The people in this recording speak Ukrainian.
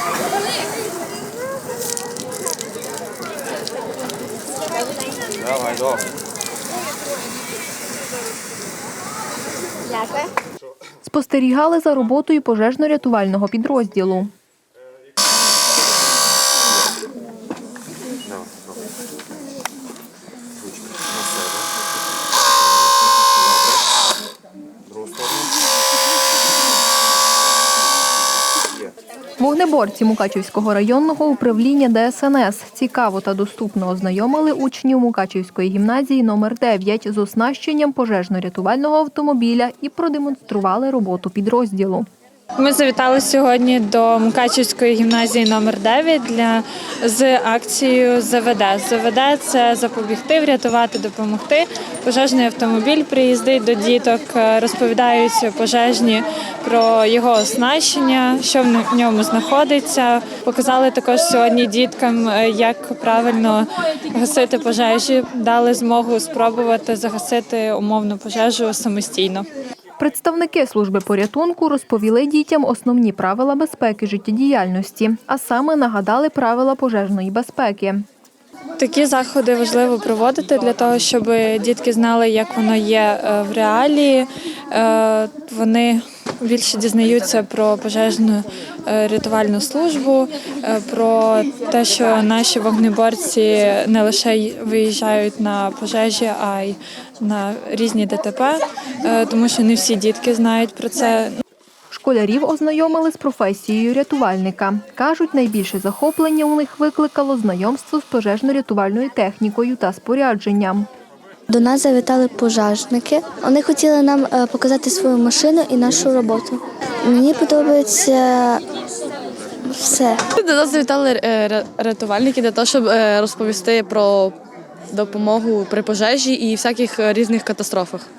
Давай, добре. Спостерігали за роботою пожежно-рятувального підрозділу. Давай, добре. Ручки на себе. Добре. Другу сторону. Є. Вогнеборці Мукачівського районного управління ДСНС цікаво та доступно ознайомили учнів Мукачівської гімназії номер 9 з оснащенням пожежно-рятувального автомобіля і продемонстрували роботу підрозділу. Ми завітали сьогодні до Мукачівської гімназії номер 9 для з акцією ЗВД. ЗВД це запобігти, врятувати, допомогти. Пожежний автомобіль приїздить до діток, е, розповідають пожежні про його оснащення, що в ньому знаходиться. Показали також сьогодні діткам, е, як правильно гасити пожежі, дали змогу спробувати загасити умовну пожежу самостійно. Представники служби порятунку розповіли дітям основні правила безпеки життєдіяльності, а саме нагадали правила пожежної безпеки. Такі заходи важливо проводити для того, щоб дітки знали, як воно є е, в реалії. Е, Вони більше дізнаються про пожежну е, рятувальну службу, про те, що наші вогнеборці не лише виїжджають на пожежі, а й на різні ДТП, тому що не всі дітки знають про це. Школярів ознайомили з професією рятувальника. Кажуть, найбільше захоплення у них викликало знайомство з пожежно-рятувальною технікою та спорядженням. До нас завітали пожежники. Вони хотіли нам е, показати свою машину і нашу роботу. Мені подобається все. До нас завітали е, рятувальники для того, щоб е, розповісти про допомогу при пожежі і всяких е, різних катастрофах.